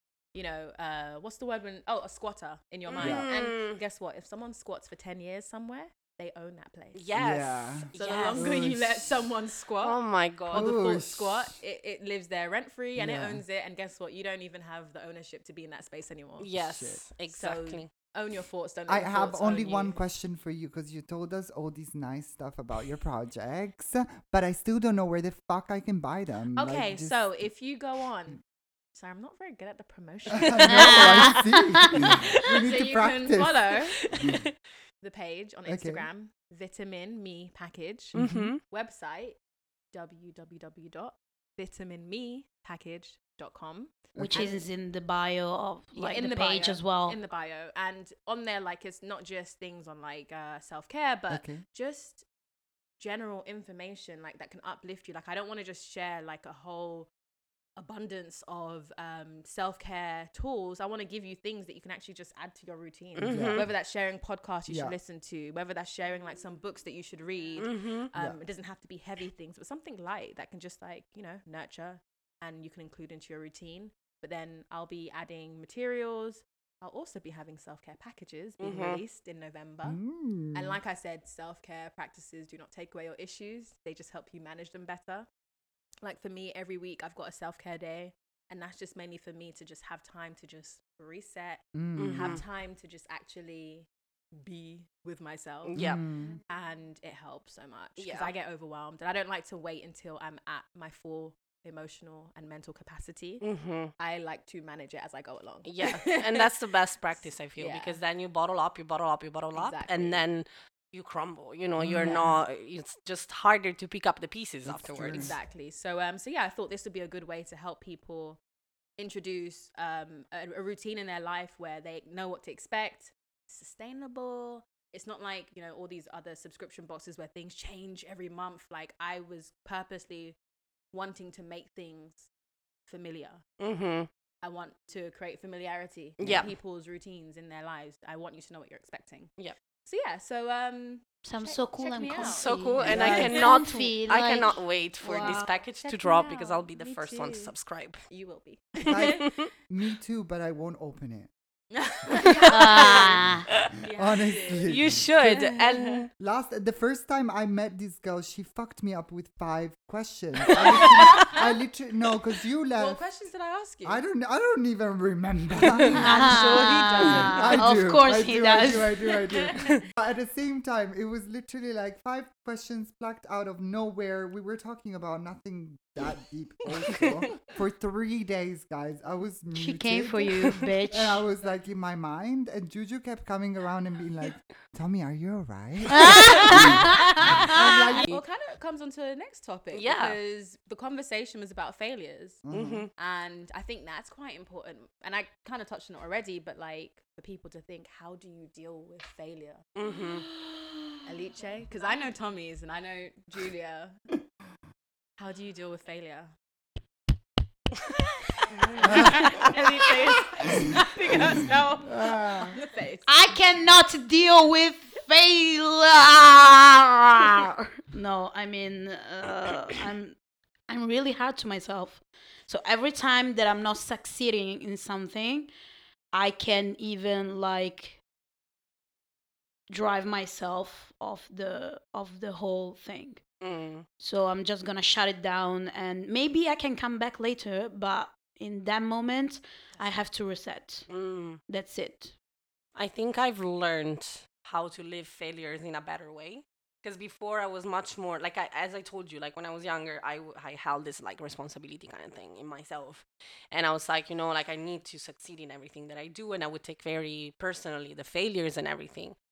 you know, uh, what's the word when oh a squatter in your mind. Yeah. And guess what? If someone squats for ten years somewhere, they own that place. Yes. Yeah. So yes. the longer you let someone squat, Oh my or god. the thought squat, it, it lives there rent free and Yeah. it owns it. And guess what? You don't even have the ownership to be in that space anymore. Yes. Shit. Exactly. Own your thoughts. Don't. I have thoughts only one you. question for you because you told us all these nice stuff about your projects, but I still don't know where the fuck I can buy them. like, Okay, just- so if you go on, sorry, I'm not very good at the promotion. no, I see. we need so to you practice. can follow the page on Okay. Instagram, Vitamin Me Package mm-hmm. website www.vitaminmepackage.com. Which Okay. is in the bio of Yeah, like in the, the page bio, as well. in the bio and on there like it's not just things on like uh, self-care but Okay. just general information like that can uplift you like i don't want to just share like a whole abundance of um, self-care tools i want to give you things that you can actually just add to your routine Mhm. whether that's sharing podcasts you Yeah. should listen to whether that's sharing like some books that you should read Mm-hmm. um, Yeah. it doesn't have to be heavy things but something light that can just like you know nurture and you can include into your routine but then i'll be adding materials i'll also be having self-care packages being Mhm. released in november Mm. and like I said, self care practices do not take away your issues, they just help you manage them better. Like for me, every week I've got a self care day, and that's just mainly for me to just have time to just reset, Mm. have Mhm. time to just actually be with myself. Yeah. Mm. And it helps so much because Yeah. I get overwhelmed, and I don't like to wait until I'm at my full emotional and mental capacity. Mm-hmm. I like to manage it as I go along. Yeah, and that's the best practice I feel Yeah. because then you bottle up, you bottle up, you bottle up, and then you crumble. You know, you're Yeah. not. It's just harder to pick up the pieces That's afterwards. true. Exactly. So um so yeah, I thought this would be a good way to help people introduce um a, a routine in their life where they know what to expect, sustainable. It's not like, you know, all these other subscription boxes where things change every month. Like I was purposely wanting to make things familiar. Mm-hmm. I want to create familiarity in people's routines in their lives. I want you to know what you're expecting. Yeah. So yeah, so um Sounds Check- so cool check and me comfy. So cool, and I Yes. cannot. Comfy, I cannot wait for this package Check to drop because I'll be the Me first one to subscribe. you will be. Guys, Me too, but I won't open it. Ah. Honestly. you should, and Last, the first time I met this girl, she fucked me up with five questions. I literally, I literally no, because you what left. questions did I ask you? I don't. I don't even remember. I'm sure he doesn't. I of do, course I he do, does. I do, I do, I do. but at the same time, it was literally like five questions plucked out of nowhere. We were talking about nothing that deep also. for three days, guys, I was She came for you, bitch. And I was like in my mind, and Juju kept coming around and being like, Tommy, are you alright? well, kind of comes on to the next topic. Yeah. Because the conversation was about failures. Mm-hmm. And I think that's quite important. And I kind of touched on it already, but like for people to think, how do you deal with failure? Mm-hmm. Alice? Because I know Tommy's and I know Julia. How do you deal with failure? Alice is slapping herself Ah. on the face. I cannot deal with failure. no, I mean, uh, I'm I'm really hard to myself. So every time that I'm not succeeding in something, I can even like drive myself off the of the whole thing. Mm. So I'm just gonna shut it down, and maybe I can come back later. But in that moment, I have to reset. Mm. That's it. I think I've learned how to live failures in a better way. Because before I was much more like I, as I told you, like when I was younger, I held this like responsibility kind of thing in myself, and I was like, you know, like I need to succeed in everything that I do, and I would take very personally the failures and everything.